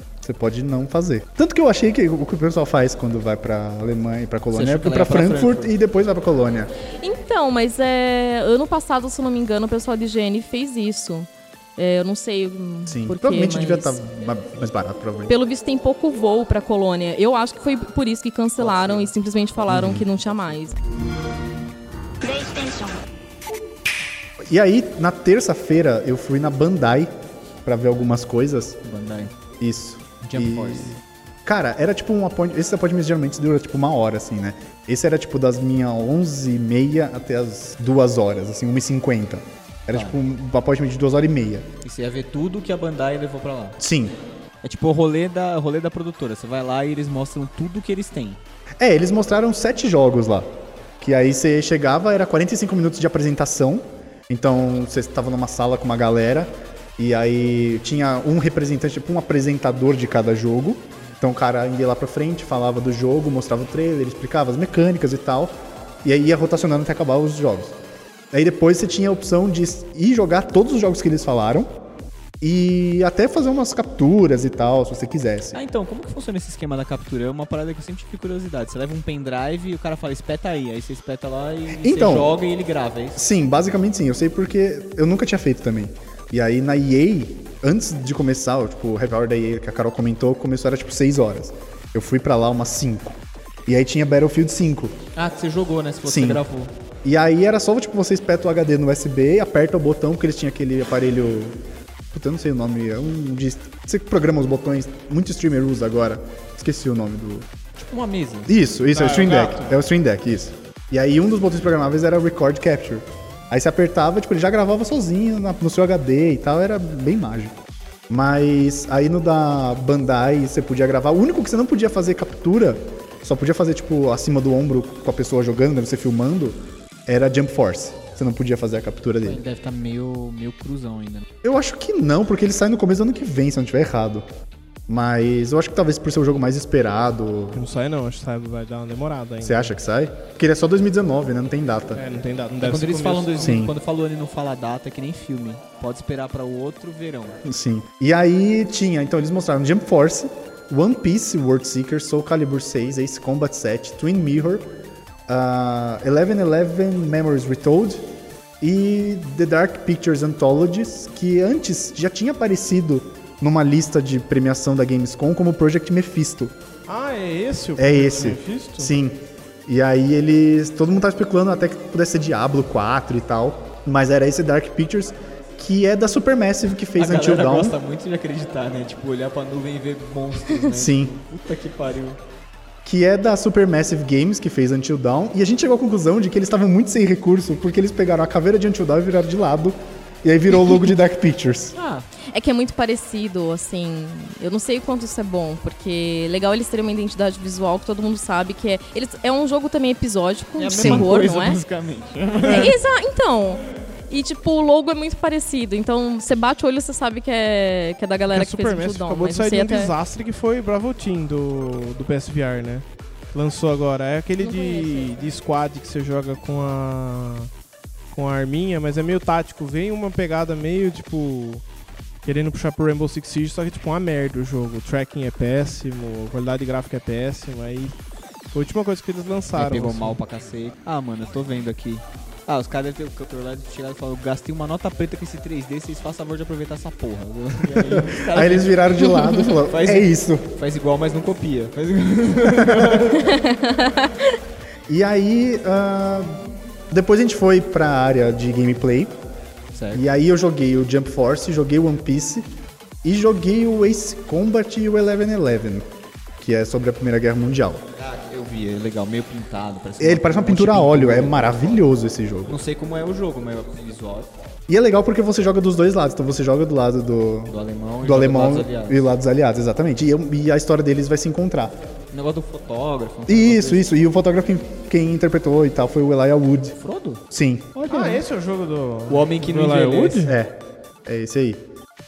Você pode não fazer. Tanto que eu achei que o que o pessoal faz quando vai pra Alemanha e pra Colônia é achou que pra, ela ia pra Frankfurt, Frankfurt. e depois vai pra Colônia. Então, mas é, ano passado, se eu não me engano, o pessoal de higiene fez isso. É, eu não sei hum, Sim. por quê, provavelmente devia tá mas- estar mais barato, provavelmente. Pelo visto tem pouco voo pra colônia. Eu acho que foi por isso que cancelaram e simplesmente falaram Uhum. que não tinha mais. E aí, na terça-feira, eu fui na Bandai pra ver algumas coisas. Bandai. Isso. Jump Force. Cara, era tipo um appointment. Esses appointments geralmente duram tipo uma hora, assim, né? Esse era tipo das minhas 11h30 até as 2 horas, assim, 1h50. Tá. Era tipo um appointment de 2 horas e meia. E você ia ver tudo que a Bandai levou pra lá. Sim. É tipo o rolê da, rolê da produtora. Você vai lá e eles mostram tudo que eles têm. É, eles mostraram sete jogos lá. Que aí você chegava, era 45 minutos de apresentação. Então, você estava numa sala com uma galera e aí tinha um representante, tipo um apresentador de cada jogo. Então o cara ia lá pra frente, falava do jogo, mostrava o trailer, explicava as mecânicas e tal. E aí ia rotacionando até acabar os jogos. Aí depois você tinha a opção de ir jogar todos os jogos que eles falaram e até fazer umas capturas e tal, se você quisesse. Ah, então, como que funciona esse esquema da captura? É uma parada que eu sempre tive curiosidade. Você leva um pendrive e o cara fala, espeta aí. Aí você espeta lá e Então. você joga e ele grava, é isso? Sim, basicamente sim. Eu sei porque eu nunca tinha feito também. E aí na EA, antes de começar, o, tipo, o happy hour da EA que a Carol comentou, começou era tipo 6 horas. Eu fui pra lá umas 5. E aí tinha Battlefield 5. Ah, que você jogou, né? Se você Sim. gravou. E aí era só, tipo, você espeta o HD no USB, aperta o botão, porque eles tinham aquele aparelho. Puta, eu não sei o nome. É um de. Você que programa os botões. Muito streamer usa agora. Esqueci o nome do. Tipo uma mesa. Isso, isso, é Ah, o é Stream o gato. Deck. É o Stream Deck, isso. E aí um dos botões programáveis era o Record Capture. Aí você apertava, tipo, ele já gravava sozinho na- no seu HD e tal, era bem mágico. Mas aí no da Bandai você podia gravar. O único que você não podia fazer captura, só podia fazer, tipo, acima do ombro com a pessoa jogando, né, você filmando, era Jump Force. Você não podia fazer a captura Ele dele. deve estar meio, meio cruzão ainda. né? Eu acho que não, porque ele sai no começo do ano que vem, se eu não estiver errado. Mas eu acho que talvez por ser o jogo mais esperado. Não sai não, acho que sai, vai dar uma demorada ainda. Você acha que sai? Porque ele é só 2019, né? Não tem data. É, não tem dado, não É deve quando ser eles falam começo. 2000, Sim. quando falou ele não fala a data, é que nem filme. Pode esperar pra o outro verão. Sim. E aí tinha, então eles mostraram Jump Force, One Piece, World Seeker, Soul Calibur 6, Ace Combat 7, Twin Mirror, ah, 1111 Memories Retold e The Dark Pictures Anthologies, que antes já tinha aparecido numa lista de premiação da Gamescom como Project Mephisto. Ah, é esse o É esse. Mephisto? Sim. E aí eles. Todo mundo tá especulando até que pudesse ser Diablo 4 e tal. Mas era esse Dark Pictures, que é da Supermassive que fez a Until galera Dawn. gosta muito de acreditar, né? Tipo, olhar pra nuvem e ver monstros, né? Sim. Puta que pariu. Que é da Supermassive Games que fez Until Dawn. E a gente chegou à conclusão de que eles estavam muito sem recurso, porque eles pegaram a caveira de Until Dawn e viraram de lado. E aí virou o logo de Dark Pictures. Ah, É que é muito parecido, assim. Eu não sei o quanto isso é bom, porque legal eles terem uma identidade visual que todo mundo sabe que é. Eles, é um jogo também episódico, é a de mesma terror, coisa, não é? basicamente. É, exa- então. E tipo, o logo é muito parecido. Então, você bate o olho e você sabe que é, que é da galera O que fez o Superman Tudon. acabou de Mas sair de você um até. desastre que foi Bravo Team do, do PSVR, né? Lançou agora. É aquele Não de, conheço. de squad que você joga com a. com a arminha, mas é meio tático. Vem uma pegada meio tipo. Querendo puxar pro Rainbow Six Siege, só que tipo uma merda o jogo. O tracking é péssimo, a qualidade gráfica é péssima. Aí foi a última coisa que eles lançaram. Aí pegou assim. mal pra cacete. Ah, mano, eu tô vendo aqui. Ah, os caras devem ter o cantor lá de chegar e falar, eu gastei uma nota preta com esse 3D, vocês façam favor de aproveitar essa porra. E aí, os caras Aí eles viraram de lado e falaram: Faz- É isso. Faz igual, mas não copia. Faz igual. E aí. ah, depois a gente foi pra área de gameplay. Certo. E aí eu joguei o Jump Force, joguei o One Piece e joguei o Ace Combat e o 1111, que é sobre a Primeira Guerra Mundial. Ah, eu vi, é legal, meio pintado. Parece Ele parece uma um monte de pintura a óleo, é maravilhoso esse jogo. Não sei como é o jogo, mas o visual E é legal porque você joga dos dois lados, então você joga do lado do, do alemão e do alemão dos aliados. e do lado dos aliados, exatamente. E, eu- e a história deles vai se encontrar. O negócio do fotógrafo. um Isso, isso. E o fotógrafo quem, quem interpretou e tal foi o Elijah Wood. fotógrafo- Frodo? Sim, Ah, esse é o jogo do. O homem que não do Elijah envelhece. Wood? É, é esse aí.